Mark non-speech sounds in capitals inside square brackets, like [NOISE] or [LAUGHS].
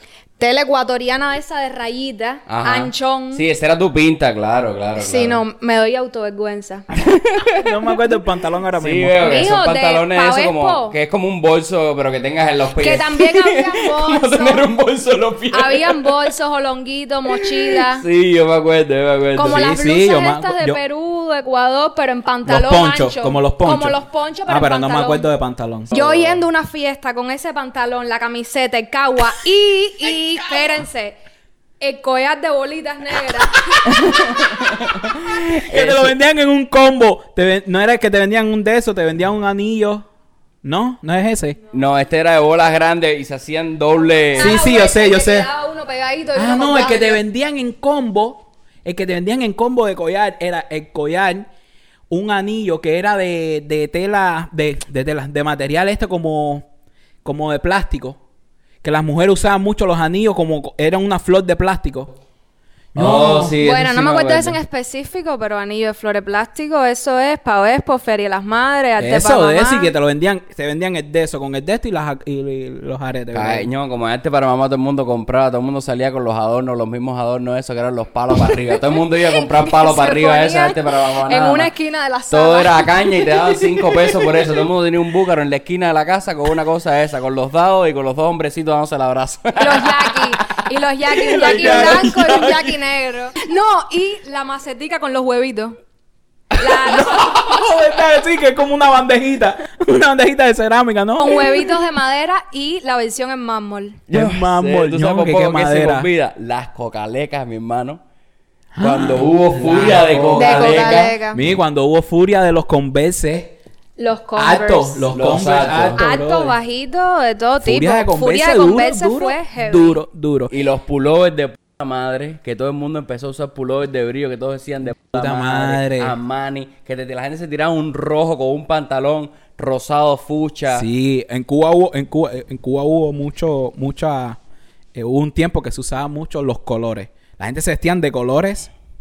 Tela ecuatoriana esa de rayita, Ajá. anchón. Sí, esa era tu pinta, claro, claro. Sí, claro. no, me doy autovergüenza. [LAUGHS] [LAUGHS] no me acuerdo el pantalón ahora Sí, mismo. veo que son Mijo, de pantalones esos Pavespo. como... Que es como un bolso, pero que tengas en los pies. que también [LAUGHS] había Como tener bolsos. un bolso en los pies. [LAUGHS] Habían bolsos, olonguitos, mochilas. Sí, yo me acuerdo, yo me acuerdo. Como Sí, las sí, blusas yo me estas acu- de yo- Perú, de Ecuador, pero en Los pantalón ponchos, ancho. como los ponchos. Como los ponchos, pero Ah, pero en no me pantalón. acuerdo de pantalón. [LAUGHS] Yo yendo a una fiesta con ese pantalón, la camiseta, el cagua y, y, espérense, el collar de bolitas negras. Que te lo vendían en un combo. Te ven- No era que te vendían un de esos, te vendían un anillo. ¿No? ¿No es ese? No, este era de bolas grandes y se hacían doble... Sí, Daba sí, yo sé, vuelta y yo le sé. quedaba uno pegadito y Ah, uno no, más el que te grande. vendían en combo, el que te vendían en combo de collar era el collar, un anillo que era de, de tela, de, de tela, de material este como, como de plástico. Que las mujeres usaban mucho los anillos como co- era una flor de plástico. No, Oh, sí, Bueno, ese no sí me acuerdo de eso en específico, pero anillo de flores plástico, eso es Pavespo, Feria de las Madres, Arte pa' Eso de eso y Mamá. que te lo vendían, te vendían el de eso, con el de esto y, las, y, los aretes. ¿verdad? [LAUGHS] Cañón, como antes para mamá todo el mundo compraba, todo el mundo salía con los adornos, los mismos adornos esos que eran los palos para arriba. Todo el mundo iba [LAUGHS] a comprar palos Se para arriba esos ponían antes para mamá. en nada una más. esquina de la sala. Todo era a caña y [LAUGHS] te daban cinco pesos por eso. Todo el mundo tenía un búcaro en la esquina de la casa con una cosa esa, con los dados y con los dos hombrecitos dándose [LAUGHS] el abrazo. Los yaquis. Y los yaquis. Un yaqui yaquis, blanco y un yaqui negro. No, y la macetica con los huevitos. [LAUGHS] La- ¿Verdad? Sí, que es como una bandejita, [LAUGHS] una bandejita de cerámica, ¿no? Con huevitos de madera y la versión en mármol. Es mármol, ¿Tú ño, sabes por que poco qué que se me madera. olvida? Las cocalecas, [GASPS] mi hermano. Cuando hubo furia de coca- cocalecas. De cocalecas. Mire, cuando hubo furia de los converse, Los Converse. altos, los, Los Converse altos. altos, Altos, brother. bajitos, de todo tipo. Furia de Converse, Furia de duro, Converse duro, fue heavy. duro, duro. Y los pullovers de puta madre, que todo el mundo empezó a usar pullovers de brillo, que todos decían de puta, Puta madre. madre, a Manny, que desde la gente se tiraba un rojo con un pantalón rosado fucha. Sí, en Cuba hubo, en Cuba, en Cuba hubo mucho, mucha, eh, hubo un tiempo que se usaban mucho los colores. La gente se vestían de colores,